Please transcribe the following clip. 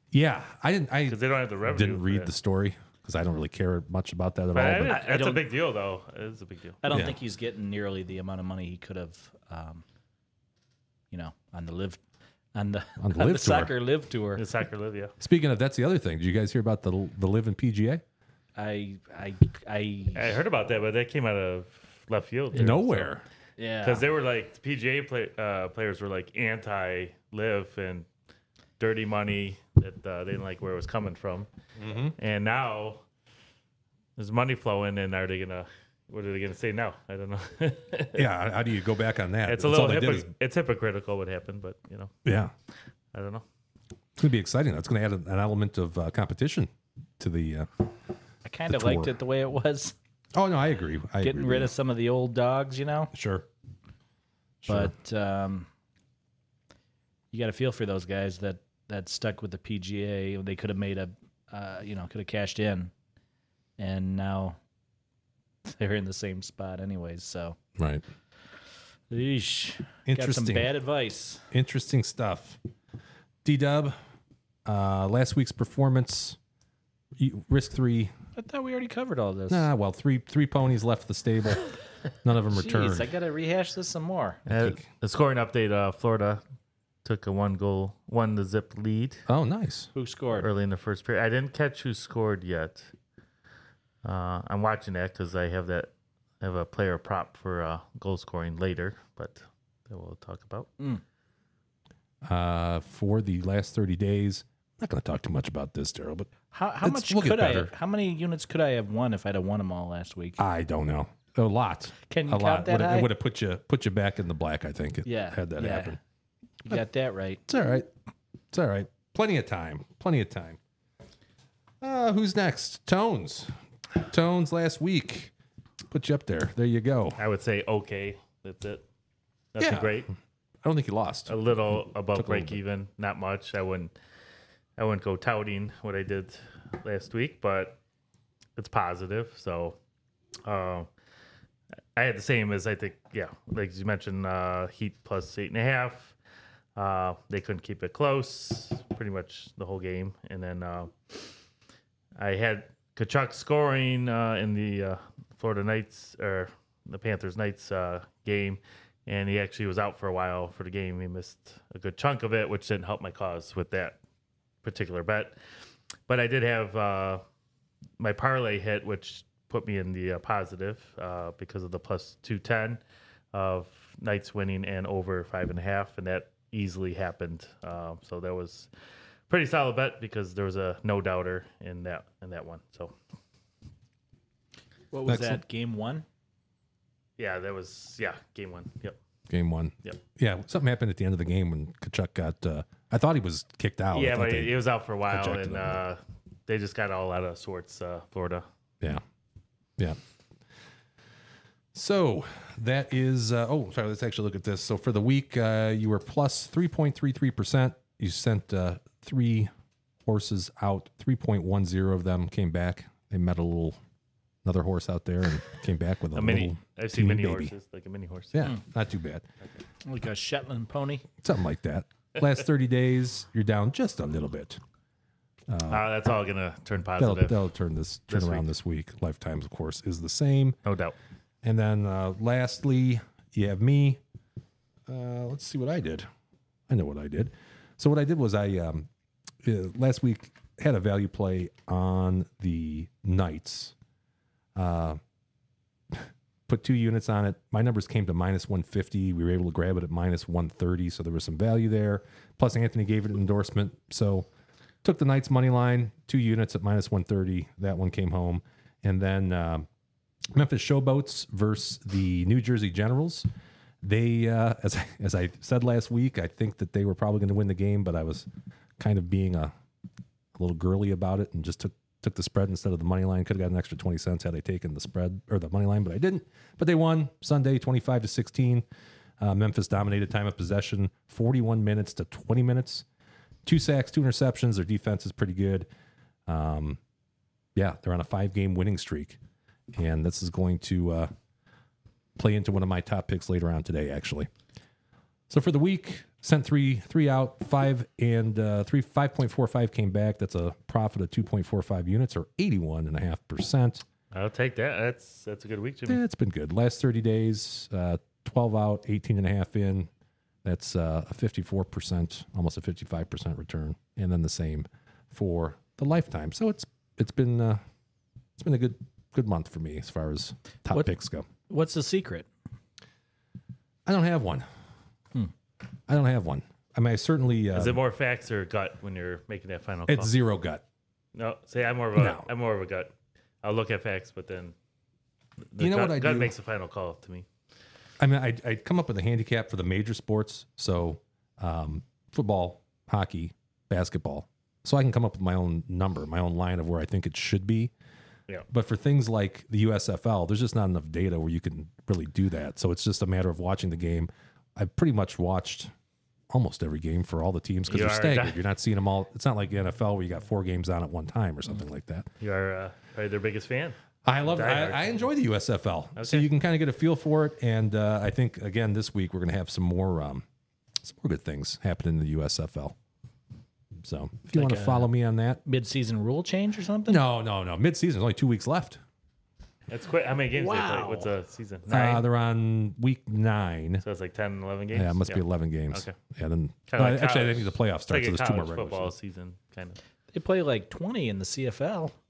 Yeah, I didn't. I because they don't have the revenue. didn't for read that. the story because I don't really care much about that at But I- all. But that's a don't- big deal, though. It's a big deal. I don't Yeah. think he's getting nearly the amount of money he could have, um, you know, on the live, on the On the live on tour. soccer live tour. The soccer Livia. speaking of, that's the other thing. Did you guys hear about the the live in PGA? I I I I heard about that, but that came out of left field. there, Nowhere. yeah. because they were like the PGA play, uh, players were like anti live and dirty money that uh, they didn't like where it was coming from, and now there's money flowing, and are they gonna? What are they gonna say now? I don't know. Yeah. How do you go back on that? it's a That's little all they did hypo- is- it's hypocritical what happened, but you know yeah. I don't know. It's gonna be exciting. That's gonna add an, an element of uh, competition to the. Uh, I kind of the liked tour. it the way it was, oh no, I agree. I getting rid of some of the old dogs, you know. sure. But um, you got to feel for those guys that that stuck with the PGA. They could have made a, uh, you know, could have cashed in, and now they're in the same spot anyways. So, Right. Yeesh. got some Interesting. bad advice. Interesting stuff. D Dub, uh, last week's performance. you- Risk three. I thought we already covered all this. Nah, well, three three ponies left the stable. None of them returned. Jeez, I got to rehash this some more. Uh, the scoring update: uh, Florida took a one goal, one to zip lead oh, nice. Who scored? early in the first period. I didn't catch who scored yet. Uh, I'm watching that because I have that I have a player prop for uh, goal scoring later, but that we'll talk about. uh, for the last 30 days. I'm not going to talk too much about this, Daryl, but How, how It's- much we'll get could I? better. How many units could I have won if I'd have won them all last week? I don't know. A lot. Can you a count lot. that Would've- high? It would have put you put you back in the black, I think. It, Yeah, Had that yeah. happen. You got that right. It's all right. It's all right. Plenty of time. Plenty of time. Uh, who's next? Tones. Tones last week. Put you up there. There you go. I would say okay, that's it. Nothing Yeah. great. I don't think he lost. A little above Took a little break bit. even, not much. I wouldn't I wouldn't go touting what I did last week, but it's positive. So uh, I had the same as I think, yeah, like you mentioned, uh, Heat plus eight and a half. Uh, they couldn't keep it close pretty much the whole game. And then uh, I had Kachuk scoring uh, in the uh, Florida Knights or the Panthers Knights uh, game. And he actually was out for a while for the game. He missed a good chunk of it, which didn't help my cause with that particular bet. But I did have uh, my parlay hit, which put me in the uh, positive uh, because of the plus 210 of Knights winning and over five and a half. And that easily happened. Um, so that was pretty solid bet because there was a no doubter in that in that one. So What was Excellent. that? Game one. yeah, that was yeah game one. Yep. Game one. Yep. Yeah. Something happened at the end of the game when Kachuk got. Uh, I thought he was kicked out. Oh, I yeah, thought but they- it was out for a while, projected and him. uh, they just got all out of sorts. Uh, Florida. Yeah. Yeah. So that is, uh, oh, sorry, let's actually look at this. So for the week, uh, you were plus 3.33%. You sent uh, three horses out, 3.10 of them came back. They met a little, another horse out there and came back with a, A mini. little I've seen teeny mini baby. horses, Hmm. like a mini horse. Yeah, not too bad. Like a Shetland pony. Something like that. Last 30 days, you're down just a little bit. Uh, that's all gonna turn That'll, positive, that'll turn this turn This around week. this week. Lifetimes, of course, is the same. no doubt. And then uh, lastly, you have me. Uh, let's see what I did. I know what I did. So what I did was I um, uh, last week had a value play on the Knights. Uh, put two units on it. My numbers came to minus 150. We were able to grab it at minus 130, so there was some value there. Plus, Anthony gave it an endorsement, so took the Knights money line, two units at minus 130. That one came home, and then uh, Memphis Showboats versus the New Jersey Generals. They, uh, as I- as I said last week, I think that they were probably going to win the game, but I was kind of being a a little girly about it and just took took the spread instead of the money line. Could have got an extra twenty cents had I taken the spread or the money line, but I didn't. But they won Sunday, twenty five to sixteen. Uh, Memphis dominated time of possession, forty one minutes to twenty minutes. Two sacks, two interceptions. Their defense is pretty good. Um, yeah, they're on a five game winning streak, and this is going to uh, play into one of my top picks later on today, actually. So for the week, sent three three out, five and uh, three five point four five came back. That's a profit of two point four five units or eighty one and a half percent. Eh, I'll take that. That's that's a good week, Jimmy. It's been good. Last thirty days, uh, twelve out, 18 and a half in. That's uh, a fifty four percent, almost a fifty five percent return, and then the same for the lifetime. So it's it's been uh, it's been a good good month for me as far as top What- picks go. What's the secret? I don't have one. I don't have one. I mean, I certainly uh, Hmm. Is it more facts or gut when you're making that final call? it's zero gut. no, see, I'm more of a No. am more of a gut. I'll look at facts, but then the You know gut, what I gut do? makes the final call to me. I mean, I I come up with a handicap for the major sports, so um, football, hockey, basketball, so I can come up with my own number, my own line of where I think it should be. Yeah. But for things like the USFL, there's just not enough data where you can really do that. So it's just a matter of watching the game. I've pretty much watched almost every game for all the teams because You they're are a staggered. di- You're not seeing them all. It's not like the NFL where you got four games on at one time or Mm. something like that. You are uh, probably their biggest fan. I love. I, Diehard. I enjoy the USFL, so Okay. you can kind of get a feel for it. And uh, I think again this week we're going to have some more um, some more good things happening in the USFL. So if you uh, want to follow me on that, Mid-season rule change or something? no, no, no. Mid season, there's only two weeks left. That's quick. How many games do they play? Wow. What's a season? Nine. Uh, they're on week nine. so it's like 10, 11 games. Yeah, it must be eleven games. Okay. Yeah, then Kinda no, like actually I college. think the playoffs It's start, like so a there's two more college regular football seasons. season kind of. They play like 20 in the CFL. it